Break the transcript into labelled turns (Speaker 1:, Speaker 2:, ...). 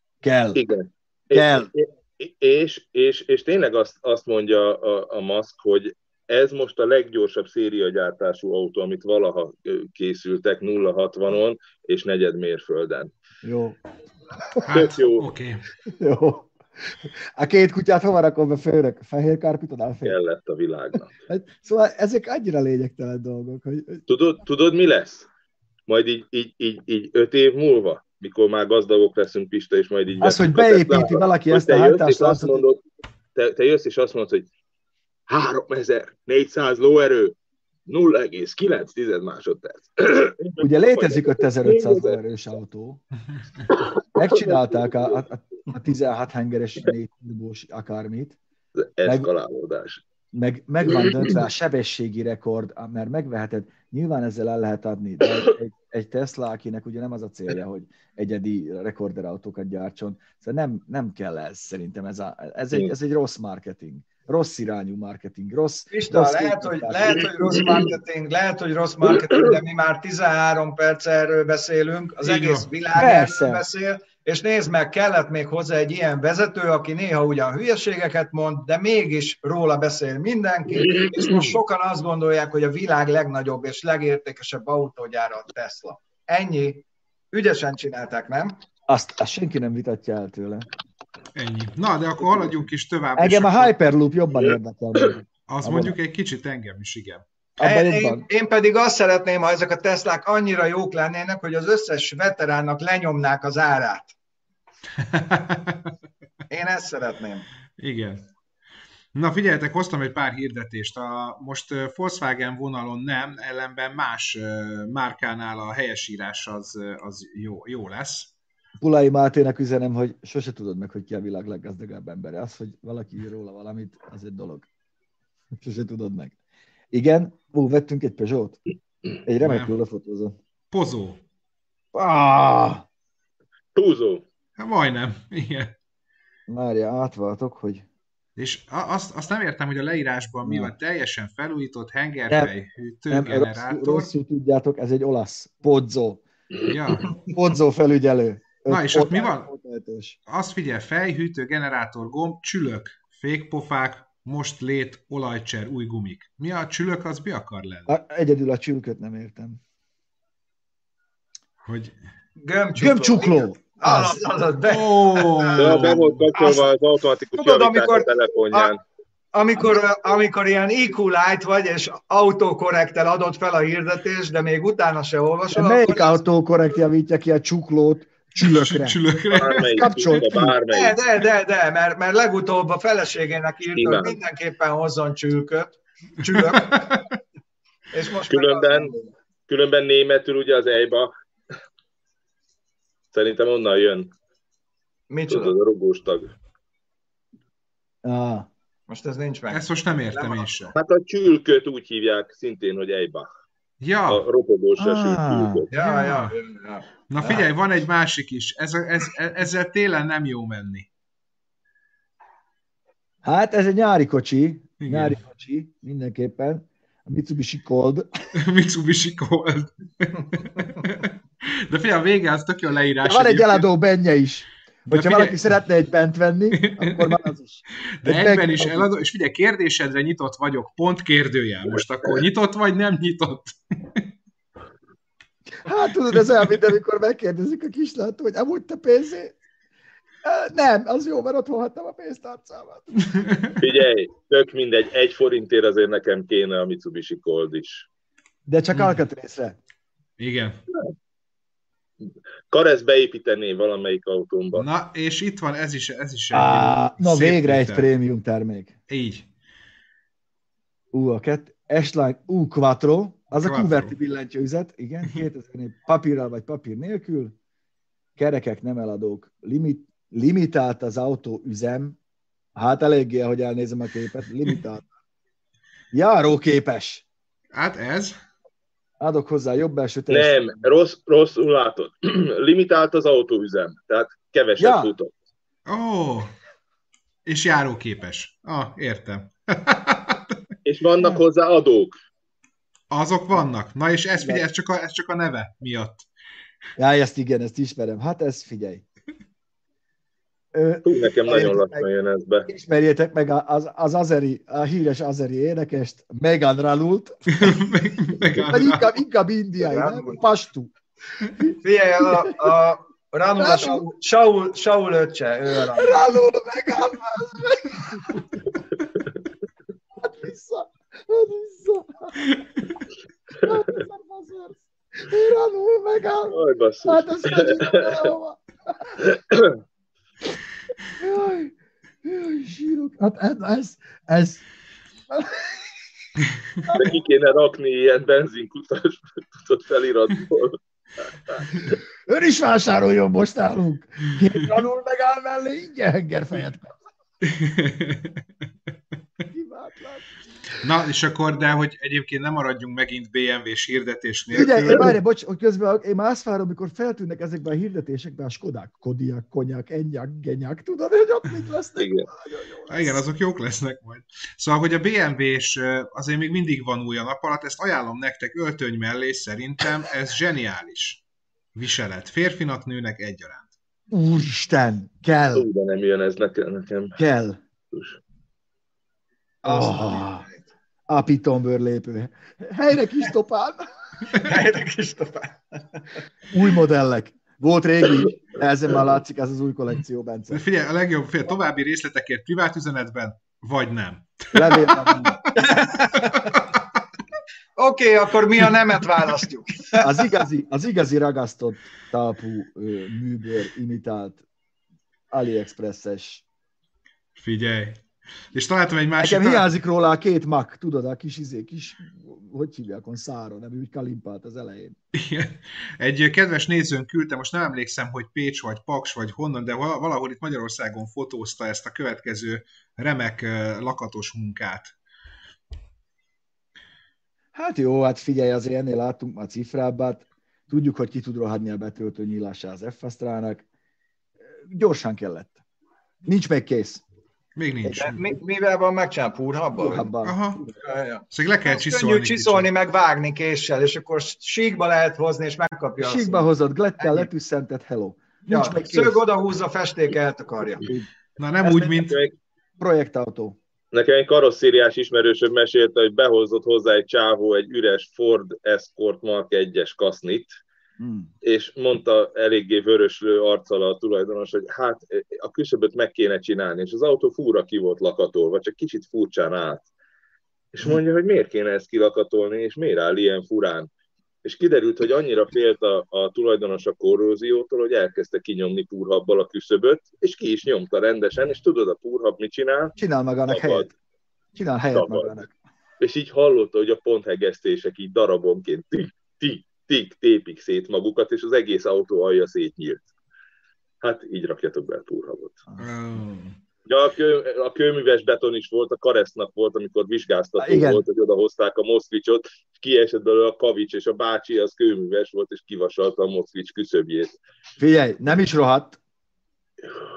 Speaker 1: Kell.
Speaker 2: Igen.
Speaker 1: Kell.
Speaker 2: És, és, és, és tényleg azt, azt mondja a, a Musk, hogy ez most a leggyorsabb szériagyártású autó, amit valaha készültek 0-60-on és negyed mérfölden.
Speaker 1: Jó.
Speaker 3: Hát, jó. Oké.
Speaker 1: Okay. Jó. A két kutyát hova rakom be főnök? Fehér kárpiton elfér?
Speaker 2: Kellett a világnak.
Speaker 1: Hát, szóval ezek annyira lényegtelen dolgok. Hogy...
Speaker 2: Tudod, tudod, mi lesz? Majd így, így, így, így öt év múlva, mikor már gazdagok leszünk, Pista, és majd így...
Speaker 1: Az, hogy beépíti valaki ezt a hajtást,
Speaker 2: mondod, te, te jössz és azt mondod, hogy 3400 lóerő, 0,9 másodperc.
Speaker 1: Ugye létezik 5500 lóerős autó. Megcsinálták a, a, a 16 hengeres négy akármit.
Speaker 2: Eszkalálódás.
Speaker 1: Meg, meg van döntve a sebességi rekord, mert megveheted, nyilván ezzel el lehet adni, de egy, egy Tesla, akinek ugye nem az a célja, hogy egyedi rekorder autókat gyártson, szóval nem, nem kell ez szerintem, ez, a, ez, egy, ez egy rossz marketing rossz irányú marketing, rossz...
Speaker 4: Pista, rossz lehet, hogy, lehet, hogy rossz marketing, lehet, hogy rossz marketing, de mi már 13 perc erről beszélünk, az Igen. egész világ Persze. erről beszél, és nézd meg, kellett még hozzá egy ilyen vezető, aki néha ugyan hülyeségeket mond, de mégis róla beszél mindenki, és most sokan azt gondolják, hogy a világ legnagyobb és legértékesebb autógyára a Tesla. Ennyi. Ügyesen csinálták, nem?
Speaker 1: Azt, azt senki nem vitatja el tőle.
Speaker 3: Ennyi. Na, de akkor haladjunk is tovább.
Speaker 1: Engem a Hyperloop jobban érdekel.
Speaker 3: Az Abban. mondjuk egy kicsit engem is, igen.
Speaker 4: Én, én, én pedig azt szeretném, ha ezek a Teslák annyira jók lennének, hogy az összes veteránnak lenyomnák az árát. Én ezt szeretném.
Speaker 3: Igen. Na figyeljetek, hoztam egy pár hirdetést. A, most Volkswagen vonalon nem, ellenben más márkánál a helyesírás az, az jó, jó lesz.
Speaker 1: Pulai Mátének üzenem, hogy sose tudod meg, hogy ki a világ leggazdagabb embere. Az, hogy valaki ír róla valamit, az egy dolog. Sose tudod meg. Igen, ó, vettünk egy Peugeot. Egy remekül lefotózó.
Speaker 3: Pozó.
Speaker 1: Ah!
Speaker 2: Túzó.
Speaker 3: Hát majdnem, igen.
Speaker 1: Márja, átváltok, hogy...
Speaker 3: És azt, azt nem értem, hogy a leírásban mi van. Teljesen felújított hengerfej, hűtőgenerátor.
Speaker 1: Rosszul, rosszul tudjátok, ez egy olasz. Podzó.
Speaker 3: Ja.
Speaker 1: Podzó felügyelő.
Speaker 3: Na és ott mi van? Azt figyel, fejhűtő, generátor, gomb, csülök, fékpofák, most lét, olajcser, új gumik. Mi a csülök, az mi akar lenni? A,
Speaker 1: egyedül a csülköt nem értem.
Speaker 3: Hogy...
Speaker 4: Gömbcsukló.
Speaker 1: Gömbcsukló.
Speaker 4: Az, az, az, be...
Speaker 2: Oh. be volt kapcsolva az automatikus tudod, amikor, a telefonján. A,
Speaker 4: amikor, amikor ilyen IQ light vagy, és autokorrektel adott fel a hirdetés, de még utána se olvasol.
Speaker 1: De melyik autokorrekt javítja ki a csuklót? csülökre.
Speaker 3: csülökre.
Speaker 2: Bármelyik, Kapcsolt
Speaker 4: De, de, de, de, mert, mert legutóbb a feleségének írt, hogy mindenképpen hozzon csülköt. Csülök.
Speaker 2: És most különben, különben németül ugye az ejba. Szerintem onnan jön.
Speaker 4: Micsoda?
Speaker 2: Tudod, a rugós tag.
Speaker 1: Ah.
Speaker 4: Most ez nincs meg.
Speaker 3: Ezt most nem értem nem én sem.
Speaker 2: Hát a csülköt úgy hívják szintén, hogy Eibach.
Speaker 3: Ja.
Speaker 2: A ropogós
Speaker 4: ah. Ja, ja, ja, ja.
Speaker 3: Na figyelj, van egy másik is. Ez, ez, ezzel télen nem jó menni.
Speaker 1: Hát ez egy nyári kocsi. Igen. Nyári kocsi, mindenképpen. A Mitsubishi Cold.
Speaker 3: Mitsubishi Cold. De figyelj, a vége az tök jó leírás. De
Speaker 1: van egy eladó benye is. Hogyha figyelj... valaki szeretne egy bent venni, akkor van az is.
Speaker 3: De egy egyben is eladó, és figyelj, kérdésedre nyitott vagyok, pont kérdőjel. Most akkor nyitott vagy nem nyitott?
Speaker 1: Hát tudod, ez olyan, mint amikor megkérdezik a kislát, hogy amúgy te pénzé? Nem, az jó, mert ott hagytam a pénztárcámat.
Speaker 2: Figyelj, tök mindegy, egy forintért azért nekem kéne a Mitsubishi Cold is.
Speaker 1: De csak hmm. alkatrészre.
Speaker 3: Igen.
Speaker 2: Karesz beépítené valamelyik autómban.
Speaker 3: Na, és itt van, ez is, ez is
Speaker 1: egy Á, Na, végre egy prémium termék.
Speaker 3: Így.
Speaker 1: Ú, a kett, S-Line U Quattro, az Quattro. a kuverti billentyűzet, igen, 2000 papírral vagy papír nélkül, kerekek nem eladók, limit, limitált az autó üzem, hát eléggé, ahogy elnézem a képet, limitált. Járóképes.
Speaker 3: Hát ez.
Speaker 1: Adok hozzá jobb belső
Speaker 2: Nem, rossz, rosszul látod. Limitált az autóüzem, tehát keveset ja. futott.
Speaker 3: Ó, oh, és járóképes. Ah, értem.
Speaker 2: és vannak hozzá adók.
Speaker 3: Azok vannak. Na és ez, figyelj, ez csak a, ez csak a neve miatt.
Speaker 1: Ja, ezt igen, ezt ismerem. Hát ez figyelj.
Speaker 2: Hú, nekem nagyon lassan jön ez be.
Speaker 1: Ismerjétek meg az, az azeri, a híres azeri énekest, Megan Ranult. Megan inkább, inkább indiai, nem? Pastu.
Speaker 4: Figyelj, a, a Ranul a Saul, Saul öccse.
Speaker 1: Ranul, Megan, Hát vissza, hát vissza. Hát vissza, Ranul, Megan. Hát ez Jaj, jaj, sírok. Hát ez, ez, ez...
Speaker 2: Neki kéne rakni ilyen benzinkutas tudod feliratból.
Speaker 1: Ön is vásároljon most nálunk. Két granul megáll mellé, ingyen hengerfejet kap.
Speaker 3: Na, és akkor, de hogy egyébként nem maradjunk megint BMW-s hirdetés nélkül.
Speaker 1: Ugye, én várj, bocs, hogy közben én már azt várom, amikor feltűnnek ezekben a hirdetésekben a Skodák, Kodiak, Konyak, Enyak, Genyak, tudod, hogy ott mit lesznek?
Speaker 3: Igen. Igen, azok jók lesznek majd. Szóval, hogy a BMW-s azért még mindig van új a nap alatt, ezt ajánlom nektek öltöny mellé, szerintem ez zseniális viselet. Férfinak, nőnek egyaránt.
Speaker 1: Úristen, kell.
Speaker 2: De nem jön ez nekem.
Speaker 1: Kell. Oh, a pitombőr lépő. Helyre kis topán.
Speaker 4: Helyre kis topán.
Speaker 1: Új modellek. Volt régi, ezen már látszik ez az új kollekció, Bence.
Speaker 3: Figyelj, a legjobb fél további részletekért privát üzenetben, vagy nem.
Speaker 4: Oké, okay, akkor mi a nemet választjuk.
Speaker 1: az, igazi, az igazi ragasztott talpú műbőr imitált AliExpress-es.
Speaker 3: Figyelj, és találtam egy másik...
Speaker 1: Nekem hiányzik róla a két mak, tudod, a kis izé, kis, hogy hívják, száron, nem úgy kalimpált az elején.
Speaker 3: Igen. Egy kedves nézőn küldte, most nem emlékszem, hogy Pécs vagy Paks vagy honnan, de valahol itt Magyarországon fotózta ezt a következő remek lakatos munkát.
Speaker 1: Hát jó, hát figyelj, azért ennél látunk a cifrábbát, tudjuk, hogy ki tud rohadni a betöltő nyílása az f Gyorsan kellett. Nincs még kész.
Speaker 3: Még nincs. De
Speaker 4: mi, mivel van megcsinálva? Púrhabban?
Speaker 1: Púrhabban.
Speaker 3: Aha. Szóval le kell csiszolni.
Speaker 4: Könnyű csiszolni, meg vágni késsel, és akkor síkba lehet hozni, és megkapja
Speaker 1: Síkba hozott, glettel letüsszentett, hello.
Speaker 4: Nincs ja, meg szög odahúzza, festék eltakarja.
Speaker 3: Na nem Ez úgy, mint...
Speaker 1: Projektautó.
Speaker 2: Nekem egy karosszériás ismerősöm mesélte, hogy behozott hozzá egy csávó egy üres Ford Escort Mark 1-es kasznit, Hmm. És mondta eléggé vöröslő arccal a tulajdonos, hogy hát a küszöböt meg kéne csinálni, és az autó fúra ki volt lakatolva, csak kicsit furcsán állt. És hmm. mondja, hogy miért kéne ezt kilakatolni, és miért áll ilyen furán. És kiderült, hogy annyira félt a, a tulajdonos a korróziótól, hogy elkezdte kinyomni púrhabbal a küszöböt, és ki is nyomta rendesen, és tudod, a púrhab mit csinál?
Speaker 1: Csinál magának Szabad. helyet. Csinál helyet Szabad. magának.
Speaker 2: És így hallotta, hogy a ponthegesztések így darabonként tik, tik, tik, tépik szét magukat, és az egész autó alja szétnyílt. Hát így rakjatok be a túrhabot. Ja, a, kő, a kőműves beton is volt, a Karesznak volt, amikor vizsgáztató Igen. volt, hogy odahozták a Moszkvicsot, és kiesett belőle a kavics, és a bácsi az kőműves volt, és kivasalta a Moszkvics küszöbjét.
Speaker 1: Figyelj, nem is rohadt.